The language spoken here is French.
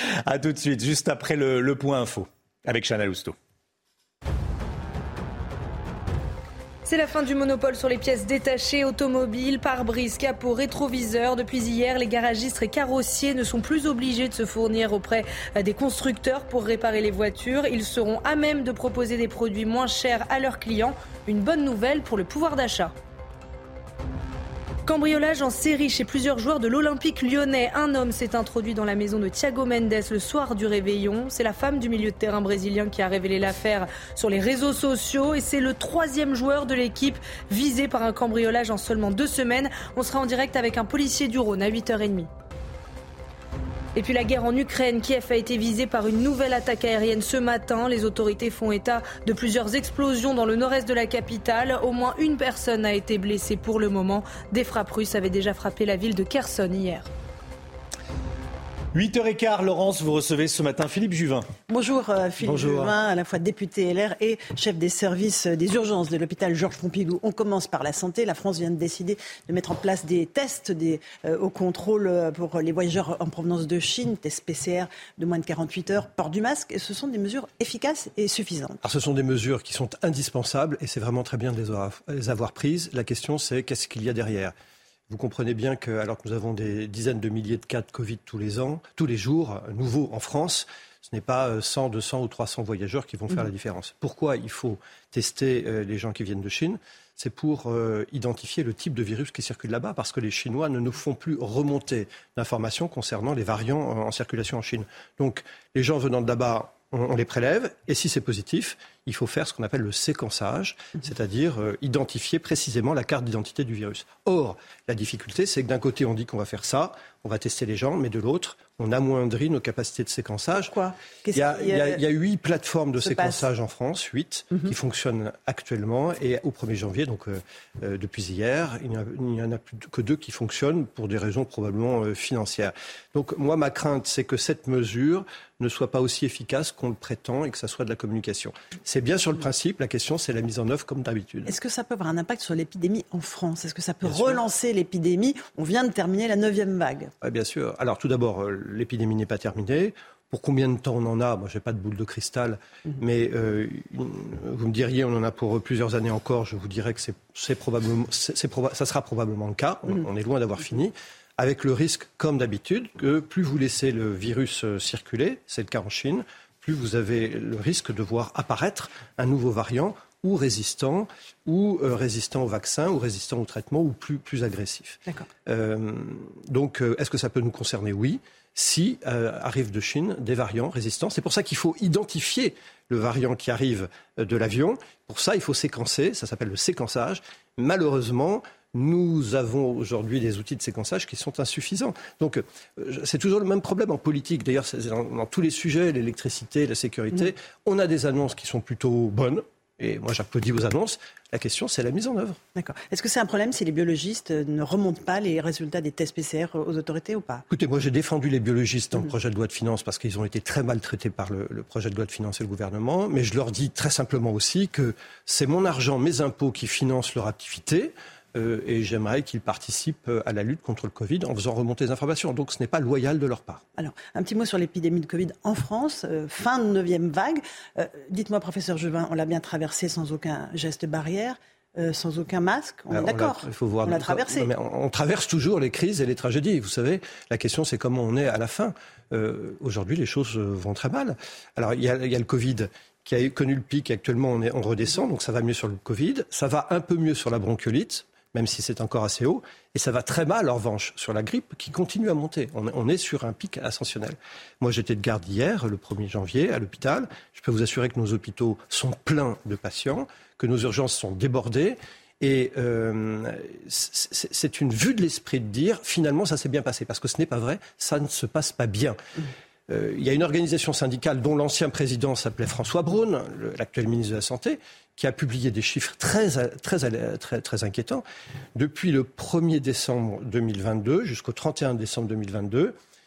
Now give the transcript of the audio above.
À tout de suite, juste après le, le point info avec Chanel Housteau. C'est la fin du monopole sur les pièces détachées, automobiles, pare-brise, capot, rétroviseur. Depuis hier, les garagistes et carrossiers ne sont plus obligés de se fournir auprès des constructeurs pour réparer les voitures. Ils seront à même de proposer des produits moins chers à leurs clients. Une bonne nouvelle pour le pouvoir d'achat. Cambriolage en série chez plusieurs joueurs de l'Olympique lyonnais. Un homme s'est introduit dans la maison de Thiago Mendes le soir du réveillon. C'est la femme du milieu de terrain brésilien qui a révélé l'affaire sur les réseaux sociaux et c'est le troisième joueur de l'équipe visé par un cambriolage en seulement deux semaines. On sera en direct avec un policier du Rhône à 8h30. Et puis la guerre en Ukraine, Kiev a été visée par une nouvelle attaque aérienne ce matin. Les autorités font état de plusieurs explosions dans le nord-est de la capitale. Au moins une personne a été blessée pour le moment. Des frappes russes avaient déjà frappé la ville de Kherson hier. 8h15, Laurence, vous recevez ce matin Philippe Juvin. Bonjour euh, Philippe Juvin, à la fois député LR et chef des services des urgences de l'hôpital Georges Pompidou. On commence par la santé. La France vient de décider de mettre en place des tests des, euh, au contrôle euh, pour les voyageurs en provenance de Chine, tests PCR de moins de 48 heures, port du masque. Et ce sont des mesures efficaces et suffisantes. Alors, ce sont des mesures qui sont indispensables et c'est vraiment très bien de les avoir prises. La question c'est qu'est-ce qu'il y a derrière? Vous comprenez bien que, alors que nous avons des dizaines de milliers de cas de Covid tous les ans, tous les jours, nouveaux en France, Ce n'est pas 100, 200 ou 300 voyageurs qui vont faire mhm. la différence. Pourquoi il faut tester les gens qui viennent de Chine? C'est pour identifier le type de virus qui circule là-bas, parce que les Chinois ne nous font plus remonter d'informations concernant les variants en circulation en Chine. Donc, les gens venant de là-bas on, les prélève, et si c'est positif, il faut faire ce qu'on appelle le séquençage, c'est-à-dire euh, identifier précisément la carte d'identité du virus. Or, la difficulté, c'est que d'un côté, on dit qu'on va faire ça, on va tester les gens, mais de l'autre, on amoindrit nos capacités de séquençage. Quoi il, y a, huit plateformes de séquençage en France, huit, mhm. qui fonctionnent actuellement. Et au 1er janvier, donc euh, euh, depuis hier, il n'y en a plus que deux qui fonctionnent pour des raisons probablement euh, financières. Donc moi, ma crainte, c'est que cette mesure ne soit pas aussi efficace qu'on le prétend et que ça soit de la communication. C'est bien sur le principe, la question c'est la mise en œuvre comme d'habitude. Est-ce que ça peut avoir un impact sur l'épidémie en France? Est-ce que ça peut relancer l'épidémie? On vient de terminer la neuvième vague. bien sûr. Alors tout d'abord, l'épidémie n'est pas terminée. Pour combien de temps on en a? Moi, je n'ai pas de boule de cristal, mhm. mais euh, vous me diriez, on en a pour plusieurs années encore. Je vous dirais que c'est probablement, ça sera probablement le cas. Mhm. On, est loin d'avoir fini. Avec le risque, comme d'habitude, que plus vous laissez le virus euh, circuler, c'est le cas en Chine, plus vous avez le risque de voir apparaître un nouveau variant ou résistant, ou euh, résistant au vaccin, ou résistant au traitement, ou plus, plus agressif. donc, est-ce que ça peut nous concerner? Oui si euh, arrivent de Chine des variants résistants. C'est pour ça qu'il faut identifier le variant qui arrive euh, de l'avion. Pour ça, il faut séquencer, ça s'appelle le séquençage. Malheureusement, nous avons aujourd'hui des outils de séquençage qui sont insuffisants. Donc, euh, c'est toujours le même problème en politique. D'ailleurs, dans, dans, tous les sujets, l'électricité, la sécurité, mmh. on a des annonces qui sont plutôt bonnes, et moi, j'applaudis vos annonces. La question, c'est la mise en œuvre. D'accord. Est-ce que c'est un problème si les biologistes ne remontent pas les résultats des tests PCR aux autorités ou pas? Écoutez, moi, j'ai défendu les biologistes dans le mhm. projet de loi de finances parce qu'ils ont été très maltraités par le, le, projet de loi de finances et le gouvernement. Mais je leur dis très simplement aussi que c'est mon argent, mes impôts qui financent leur activité. Euh, et j'aimerais qu'ils participent euh, à la lutte contre le Covid en faisant remonter les informations. Donc ce n'est pas loyal de leur part. Alors, un petit mot sur l'épidémie de Covid en France, euh, fin de neuvième vague. Dites-moi, professeur Juvin, on l'a bien traversé sans aucun geste barrière. sans aucun masque, on est d'accord. Il faut voir. On l'a traversé. on, traverse toujours les crises et les tragédies. Vous savez, la question c'est comment on est à la fin. Aujourd'hui, les choses vont très mal. Alors, il y, a, le Covid qui a connu le pic. Actuellement, on, est, on redescend, donc ça va mieux sur le Covid. Ça va un peu mieux sur la bronchiolite même si c'est encore assez haut. Et ça va très mal, en revanche, sur la grippe qui continue à monter. On, est sur un pic ascensionnel. Moi, j'étais de garde hier, le 1er janvier, à l'hôpital. Je peux vous assurer que nos hôpitaux sont pleins de patients, que nos urgences sont débordées. Et euh, c'est une vue de l'esprit de dire, finalement, ça s'est bien passé. Parce que ce n'est pas vrai, ça ne se passe pas bien. Euh, il y a une organisation syndicale dont l'ancien président s'appelait François Braun, l'actuel ministre de la Santé, qui a publié des chiffres très, très, très, très inquiétants. Depuis le 1er décembre 2022 jusqu'au 31 décembre 2022,